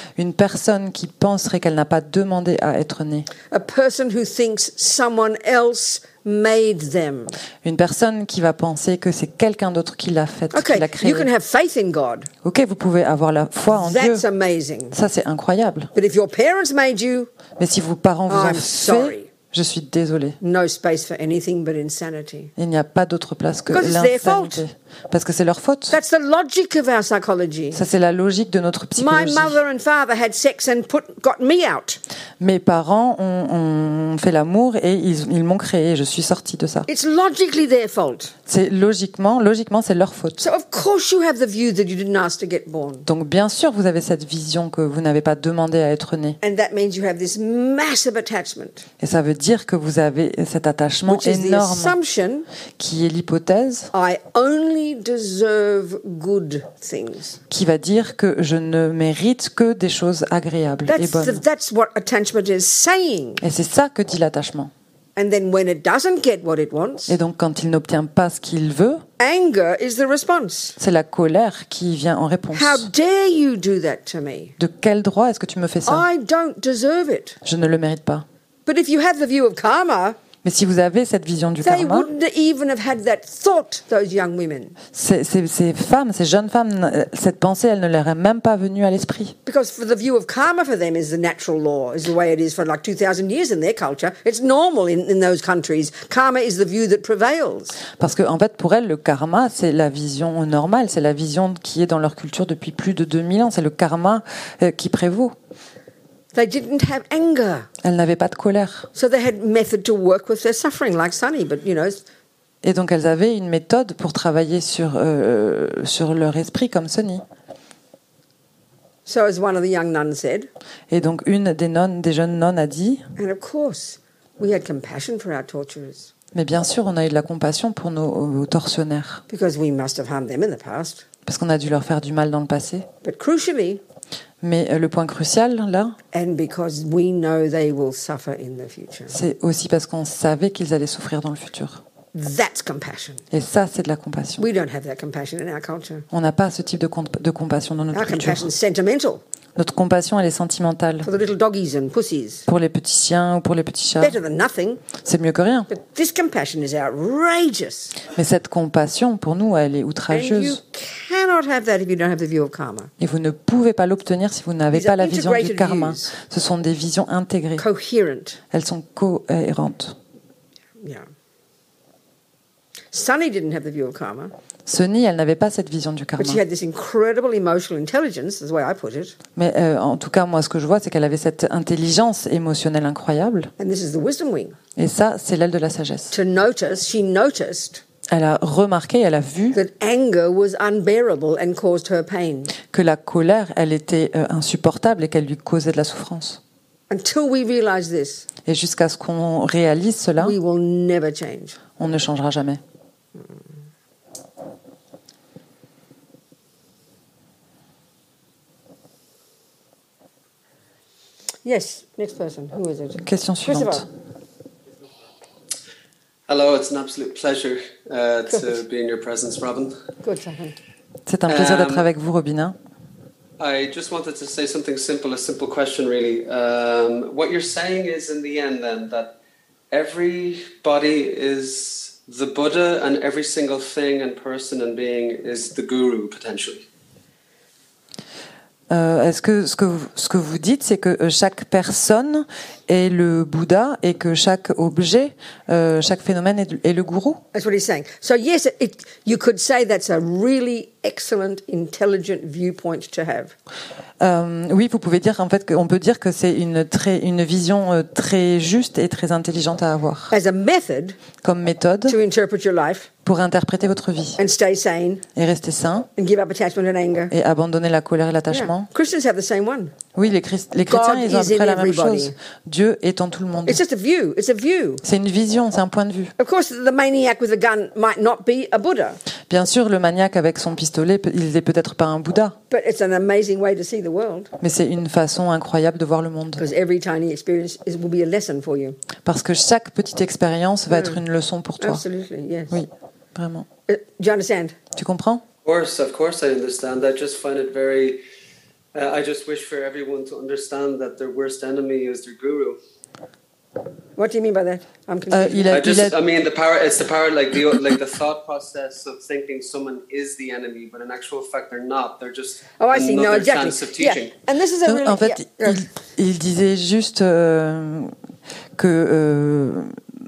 Une personne qui penserait qu'elle n'a pas demandé à être née. A person who thinks someone else made them. Une personne qui va penser que c'est quelqu'un d'autre qui l'a faite, qui l'a créée. you can have faith in God. Ok, vous pouvez avoir la foi en Dieu. That's amazing. Ça, c'est incroyable. But if your parents made you, Mais si vos parents vous ont I'm sorry. fait, je suis désolée. no space for anything but insanity. Il n'y a pas d'autre place que l'insanité. Parce que c'est leur faute. That's the logic of our psychology. Ça, c'est la logique de notre My psychologie. mother and father had sex and put got me out. Mes parents ont, ont fait l'amour et ils, ils m'ont créé. Je suis sortie de ça. It's logically their fault. C'est logiquement, logiquement, c'est leur faute. So of course you have the view that you didn't ask to get born. Donc bien sûr, vous avez cette vision que vous n'avez pas demandé à être né. And that means you have this massive attachment, Et ça veut dire que vous avez cet attachement which is the énorme assumption qui est l'hypothèse I only. Qui va dire que je ne mérite que des choses agréables et bonnes. that's what attachment is saying. Et c'est ça que dit l'attachement. And then when it doesn't get what it wants, Et donc quand il n'obtient pas ce qu'il veut, c'est la colère qui vient en réponse. How dare you do that to me? De quel droit est-ce que tu me fais ça? I don't deserve it. Je ne le mérite pas. Mais si vous avez cette vision du they karma, wouldn't even have had that thought, those young women. ces, ces- ces femmes, ces jeunes femmes, euh, cette pensée, elle ne leur est même pas venue à l'esprit. Because for the view of karma for them is the natural law, is the way it is for like 2,000 years in their culture. It's normal in, in those countries. Karma is the view that prevails. Parce que, en fait, pour elles, le karma, c'est la vision normale, c'est la vision qui est dans leur culture depuis plus de 2000 ans. C'est le karma euh, qui prévaut. They didn't have anger. Elles n'avaient pas de colère. So they had method to work with their suffering, like Sunny, but you know, Et donc, elles avaient une méthode pour travailler sur, euh, sur leur esprit, comme Sonny. so as one of the young nuns said, Et donc, une des nonnes, des jeunes nonnes a dit and of course, we had compassion for our torturers Mais bien sûr, on a eu de la compassion pour nos tortionnaires. because we must have harmed them in the past. Parce qu'on a dû leur faire du mal dans le passé. But crucially, Mais euh, le point crucial, là, and because we know they will suffer in the future. c'est aussi parce qu'on savait qu'ils allaient souffrir dans le futur. That's compassion. Et ça, c'est de la compassion. We don't have that compassion in our culture. On n'a pas ce type de, comp- de compassion dans notre Our culture. compassion is sentimental Notre compassion, elle est sentimentale. for the little doggies and pussies. Pour les petits chiens ou pour les petits chats, c'est mieux que rien. But this compassion is outrageous. Mais cette compassion, pour nous, elle est outrageuse. Et vous ne pouvez pas l'obtenir si vous n'avez pas la vision du karma. views. Ce sont des visions intégrées. Coherent. Elles sont cohérentes. Yeah. Sunny didn't have the view of karma, Sonny, elle n'avait pas cette vision du karma. but she had this incredible emotional intelligence, is the way I put it. Mais euh, en tout cas, moi, ce que je vois, c'est qu'elle avait cette intelligence émotionnelle incroyable. And this is the wisdom wing. Et ça, c'est l'aile de la sagesse. To notice, she noticed Elle a remarqué, elle a vu that anger was unbearable and caused her pain. que la colère, elle était euh, insupportable et qu'elle lui causait de la souffrance. Until we realize this, Et jusqu'à ce qu'on réalise cela, we will never change. on ne changera jamais. Mm. Yes, next person. Who is it? Question suivante. Hello, it's an absolute pleasure uh, to be in your presence, Robin. Good, C'est un plaisir d'être um, avec vous, Robin. I just wanted to say something simple, a simple question, really. Um, what you're saying is, in the end, then, that everybody is the Buddha and every single thing and person and being is the guru, potentially. Euh, Est-ce que ce que ce que vous dites, c'est que euh, chaque personne est le Bouddha et que chaque objet, euh, chaque phénomène est, est le gourou That's what he's saying. So yes, it, you could say that's a really excellent, intelligent viewpoint to have. Euh, Oui, vous pouvez dire en fait qu'on peut dire que c'est une très une vision euh, très juste et très intelligente à avoir As a method comme méthode to interpret your life pour interpréter votre vie and stay sane et rester sain and give up attachment and anger. et abandonner la colère et l'attachement. Yeah. Christians have the same one. Oui, les, Christ- les chrétiens, God ils ont à peu près la même chose. Dieu est en tout le monde. It's just a view. It's a view. C'est une vision, c'est un point de vue. Of course, the maniac with a gun might not be a Buddha, Bien sûr, le maniaque avec son pistolet, il n'est peut-être pas un Bouddha, but it's an amazing way to see the world mais c'est une façon incroyable de voir le monde. because every tiny experience is, will be a lesson for you. Parce que chaque petite expérience va être une leçon pour toi. Absolutely, yes. Oui, vraiment. Uh, do you understand? Tu comprends? Of course, of course, I understand. I just find it very. Uh, I just wish for everyone to understand that their worst enemy is their guru. What do you mean by that? I'm Euh, confused. il a, I il just, a- I mean, the power. It's the power, like the like the thought process of thinking someone is the enemy, but in actual fact, they're not. They're just oh, I see. No, another exactly. stance of Yeah, teaching. and this is a Non, really en fait, yeah, il, il disait juste euh, que euh,